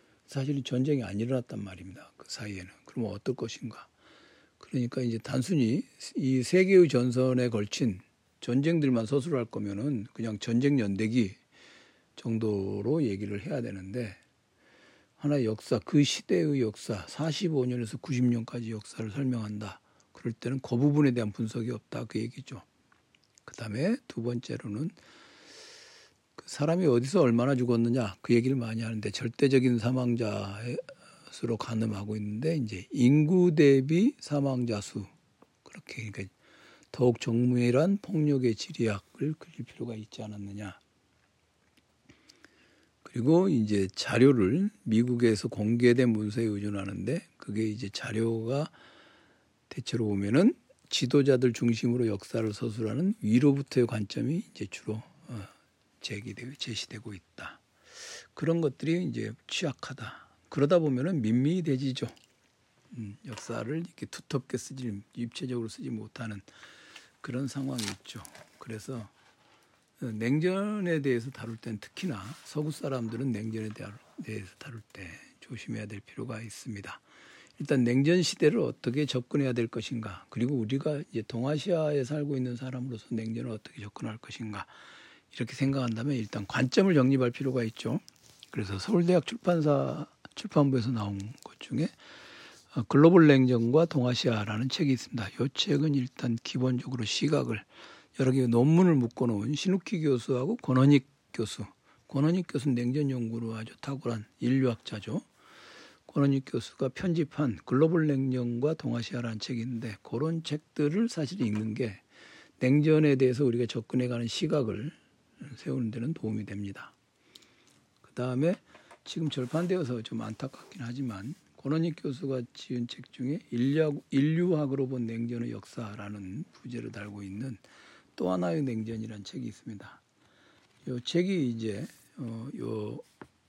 사실은 전쟁이 안 일어났단 말입니다. 그 사이에는 그러면 어떨 것인가? 그러니까 이제 단순히 이 세계의 전선에 걸친 전쟁들만 서술할 거면은 그냥 전쟁 연대기 정도로 얘기를 해야 되는데 하나의 역사, 그 시대의 역사, 45년에서 90년까지 역사를 설명한다. 그럴 때는 그 부분에 대한 분석이 없다. 그 얘기죠. 그 다음에 두 번째로는 그 사람이 어디서 얼마나 죽었느냐 그 얘기를 많이 하는데 절대적인 사망자 수로 가늠하고 있는데 이제 인구 대비 사망자 수 그렇게 그러니까 더욱 정밀한 폭력의 지리학을 그릴 필요가 있지 않았느냐. 그리고 이제 자료를 미국에서 공개된 문서에 의존하는데 그게 이제 자료가 대체로 보면은 지도자들 중심으로 역사를 서술하는 위로부터의 관점이 이제 주로 어, 제기되고 제시되고 있다. 그런 것들이 이제 취약하다. 그러다 보면은 민미대지죠. 음, 역사를 이렇게 두텁게 쓰지 입체적으로 쓰지 못하는 그런 상황이 있죠. 그래서 어, 냉전에 대해서 다룰 땐 특히나 서구 사람들은 냉전에 대해서 다룰 때 조심해야 될 필요가 있습니다. 일단 냉전 시대를 어떻게 접근해야 될 것인가, 그리고 우리가 이제 동아시아에 살고 있는 사람으로서 냉전을 어떻게 접근할 것인가 이렇게 생각한다면 일단 관점을 정립할 필요가 있죠. 그래서 서울대학 출판사 출판부에서 나온 것 중에 어, 글로벌 냉전과 동아시아라는 책이 있습니다. 이 책은 일단 기본적으로 시각을 여러 개 논문을 묶어놓은 신욱희 교수하고 권원익 교수. 권원익 교수는 냉전 연구로 아주 탁월한 인류학자죠. 권원익 교수가 편집한 글로벌 냉전과 동아시아라는 있는데 그런 책들을 사실 읽는 게 냉전에 대해서 우리가 접근해가는 시각을 세우는 데는 도움이 됩니다. 그 다음에 지금 절판되어서 좀 안타깝긴 하지만 권원익 교수가 지은 책 중에 인류학, 인류학으로 본 냉전의 역사라는 부제를 달고 있는 또 하나의 냉전이라는 책이 있습니다. 이 책이 이제 어, 요